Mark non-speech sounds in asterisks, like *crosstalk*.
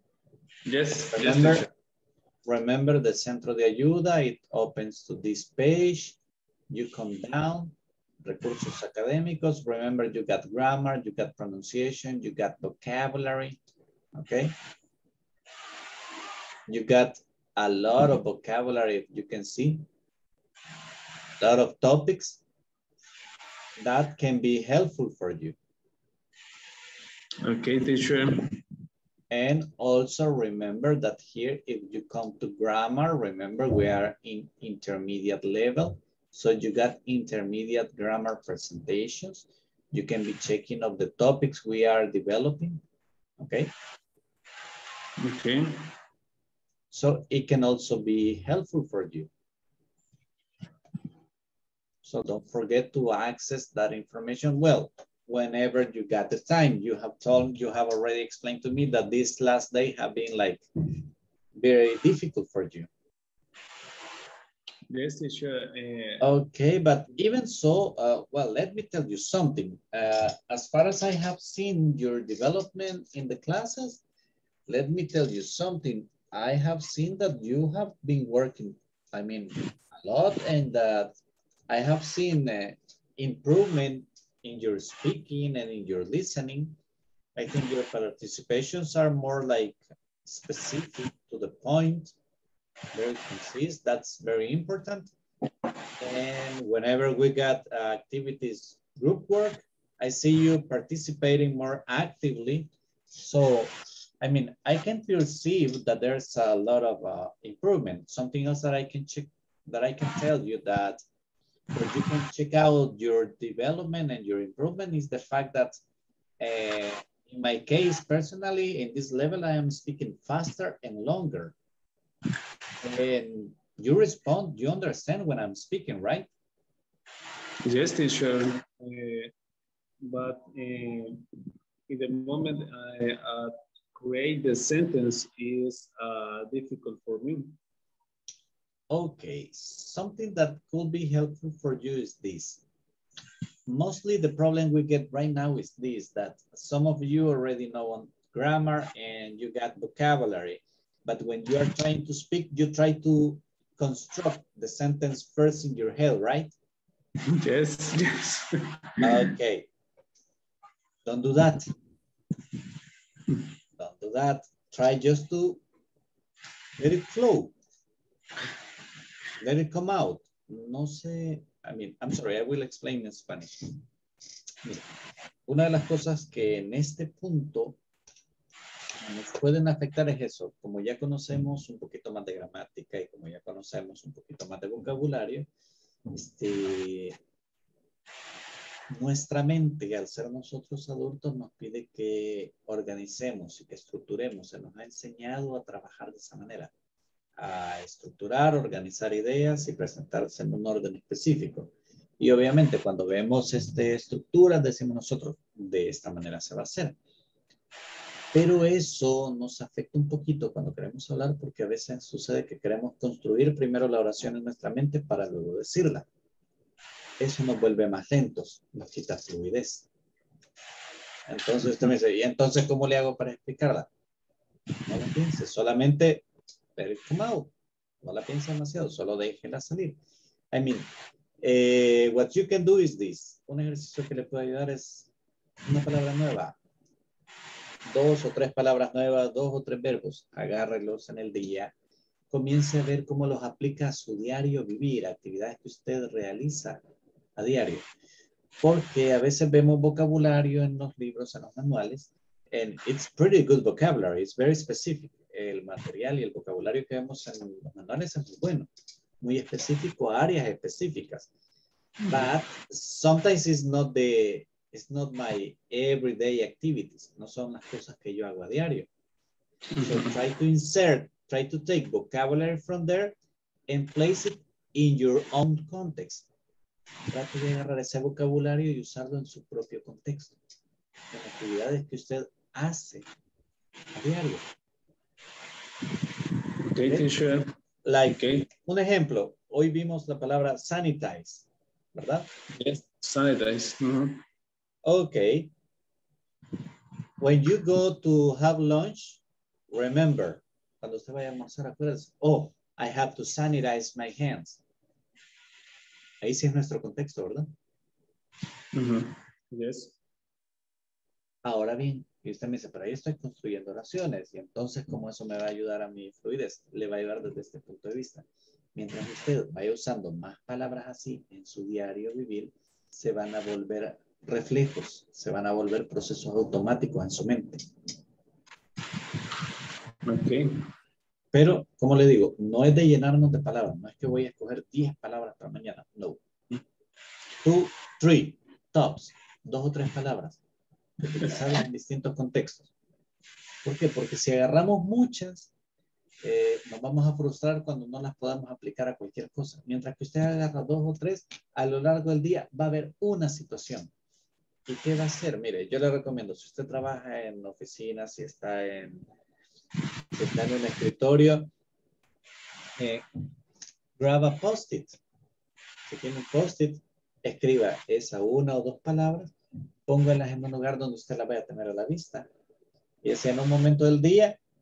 Yes, remember, yes. Remember the centro de ayuda, it opens to this page. You come down, recursos académicos. Remember, you got grammar, you got pronunciation, you got vocabulary, okay? You got a lot of vocabulary, you can see, a lot of topics that can be helpful for you. Okay, teacher. And also remember that here, if you come to grammar, remember we are in intermediate level. So you got intermediate grammar presentations. You can be checking of the topics we are developing, okay? Okay. So it can also be helpful for you. So don't forget to access that information well whenever you got the time. You have told, you have already explained to me that this last day have been like very difficult for you. Yes, teacher. Uh... Okay, but even so, uh, well, let me tell you something. Uh, as far as I have seen your development in the classes, let me tell you something. I have seen that you have been working, I mean, a lot and that I have seen uh, improvement in your speaking and in your listening. I think your participations are more like specific to the point, very concise. That's very important. And whenever we got uh, activities group work, I see you participating more actively. So I mean, I can perceive that there's a lot of uh, improvement. Something else that I can check, that I can tell you that where you can check out your development and your improvement is the fact that uh, in my case, personally, in this level, I am speaking faster and longer. And you respond, you understand when I'm speaking, right? Yes, teacher. Uh, but uh, in the moment I, uh, create the sentence is uh, difficult for me. Okay, something that could be helpful for you is this. Mostly the problem we get right now is this, that some of you already know on grammar and you got vocabulary. But when you are trying to speak, you try to construct the sentence first in your head, right? *laughs* Yes, yes. Okay. Don't do that. Don't do that. Try just to let it flow. Let it come out. No sé, I mean, I'm sorry, I will explain in Spanish. Mira, una de las cosas que en este punto nos pueden afectar es eso. Como ya conocemos un poquito más de gramática y como ya conocemos un poquito más de vocabulario, este, nuestra mente, al ser nosotros adultos, nos pide que organicemos y que estructuremos. Se nos ha enseñado a trabajar de esa manera, a estructurar, organizar ideas y presentarse en un orden específico. Y obviamente cuando vemos este, estructuras, decimos nosotros, de esta manera se va a hacer. Pero eso nos afecta un poquito cuando queremos hablar porque a veces sucede que queremos construir primero la oración en nuestra mente para luego decirla. Eso nos vuelve más lentos, nos quita fluidez. Entonces usted me dice, ¿y entonces cómo le hago para explicarla? No la piense, solamente it No la piense demasiado, solo déjela salir. I mean, eh, what you can do is this. Un ejercicio que le puede ayudar es una palabra nueva dos o tres palabras nuevas, dos o tres verbos, agárrelos en el día, comience a ver cómo los aplica a su diario vivir, actividades que usted realiza a diario. Porque a veces vemos vocabulario en los libros, en los manuales, and it's pretty good vocabulary, it's very specific. El material y el vocabulario que vemos en los manuales es muy bueno, muy específico a áreas específicas. But sometimes it's not the it's not my everyday activities. No son las cosas que yo hago a diario. So try to insert, try to take vocabulary from there and place it in your own context. Trate de agarrar ese vocabulario y usarlo en su propio contexto. En actividades que usted hace a diario. Okay, teacher. Like, okay. un ejemplo, hoy vimos la palabra sanitize, ¿verdad? Yes, sanitize. Okay. When you go to have lunch, remember, cuando usted vaya a almorzar, acuérdese, oh, I have to sanitize my hands. Ahí sí es nuestro contexto, ¿verdad? Yes. Ahora bien, y usted me dice, pero ahí estoy construyendo oraciones, y entonces, ¿cómo eso me va a ayudar a mi fluidez? Le va a ayudar desde este punto de vista. Mientras usted vaya usando más palabras así en su diario vivir, se van a volver reflejos, se van a volver procesos automáticos en su mente. Ok. Pero, como le digo, no es de llenarnos de palabras, no es que voy a escoger 10 palabras para mañana, no. Two, three, tops, dos o tres palabras, utilizadas en distintos contextos. ¿Por qué? Porque si agarramos muchas, eh, nos vamos a frustrar cuando no las podamos aplicar a cualquier cosa. Mientras que usted agarra dos o tres, a lo largo del día va a haber una situación ¿Y qué va a hacer? Mire, yo le recomiendo, si usted trabaja en oficina, si está en, está en un escritorio, eh, graba post-it. Si tiene un post-it, escriba esa una o dos palabras, póngalas en un lugar donde usted la vaya a tener a la vista. Y así en un momento del día,